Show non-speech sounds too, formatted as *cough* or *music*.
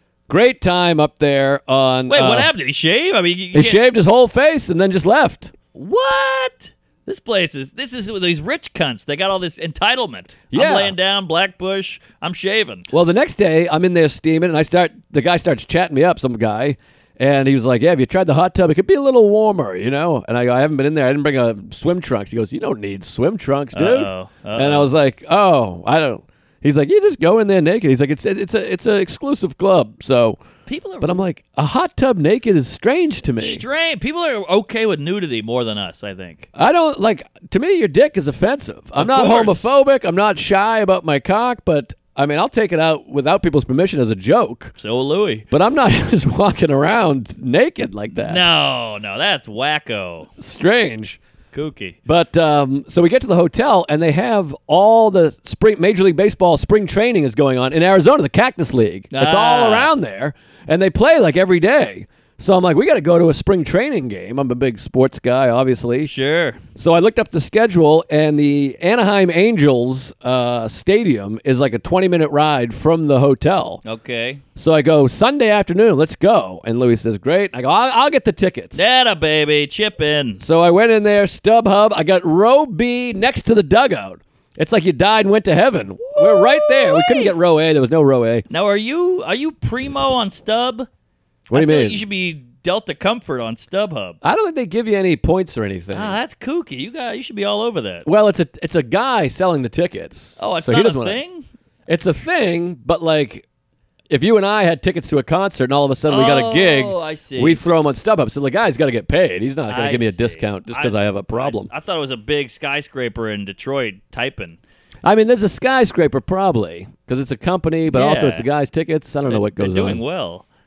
great time up there on. Wait, what uh, happened? Did he shave? I mean, you, you He can't- shaved his whole face and then just left. What? This place is this is these rich cunts. They got all this entitlement. Yeah. I'm laying down, black bush. I'm shaving. Well, the next day I'm in there steaming, and I start. The guy starts chatting me up, some guy, and he was like, "Yeah, have you tried the hot tub? It could be a little warmer, you know." And I go, "I haven't been in there. I didn't bring a swim trunks." He goes, "You don't need swim trunks, dude." Uh-oh. Uh-oh. And I was like, "Oh, I don't." He's like, "You just go in there naked." He's like, "It's it's a it's an exclusive club, so." People are But I'm like, a hot tub naked is strange to me. strange. People are okay with nudity more than us. I think. I don't like. To me, your dick is offensive. I'm Of not course. homophobic. I'm not shy about my cock, but I mean, I'll take it out without people's permission as a joke, So will Louis. but I'm not *laughs* just walking around naked like that. No, no, that's wacko. Strange. Kooky. But um, so we get to the hotel, and they have all the spring Major League Baseball spring training is going on in Arizona, the Cactus League. It's all Ah. around there, and they play like every day. So I'm like, we got to go to a spring training game. I'm a big sports guy, obviously. Sure. So I looked up the schedule, and the Anaheim Angels uh, stadium is like a 20 minute ride from the hotel. Okay. So I go Sunday afternoon. Let's go. And Louis says, "Great." I go, "I'll, I'll get the tickets." Data, baby. Chip in. So I went in there, StubHub. I got row B next to the dugout. It's like you died and went to heaven. We're right there. We couldn't get row A. There was no row A. Now, are you are you primo on Stub? What I do feel you like mean? you should be Delta Comfort on StubHub. I don't think they give you any points or anything. Ah, that's kooky. You got you should be all over that. well, it's a it's a guy selling the tickets. Oh, it's so he not a doesn't wanna- thing. It's a thing, but like if you and I had tickets to a concert and all of a sudden we got a gig, Oh, I see. we throw him on StubHub. So the guy's got to get paid. He's not going to I give me a see. discount just I- because I, have a problem. I thought it was a big skyscraper in Detroit typing. I, mean, there's a skyscraper probably because it's a company, but also Yeah. it's the guy's tickets. I don't know what goes They're doing on. well.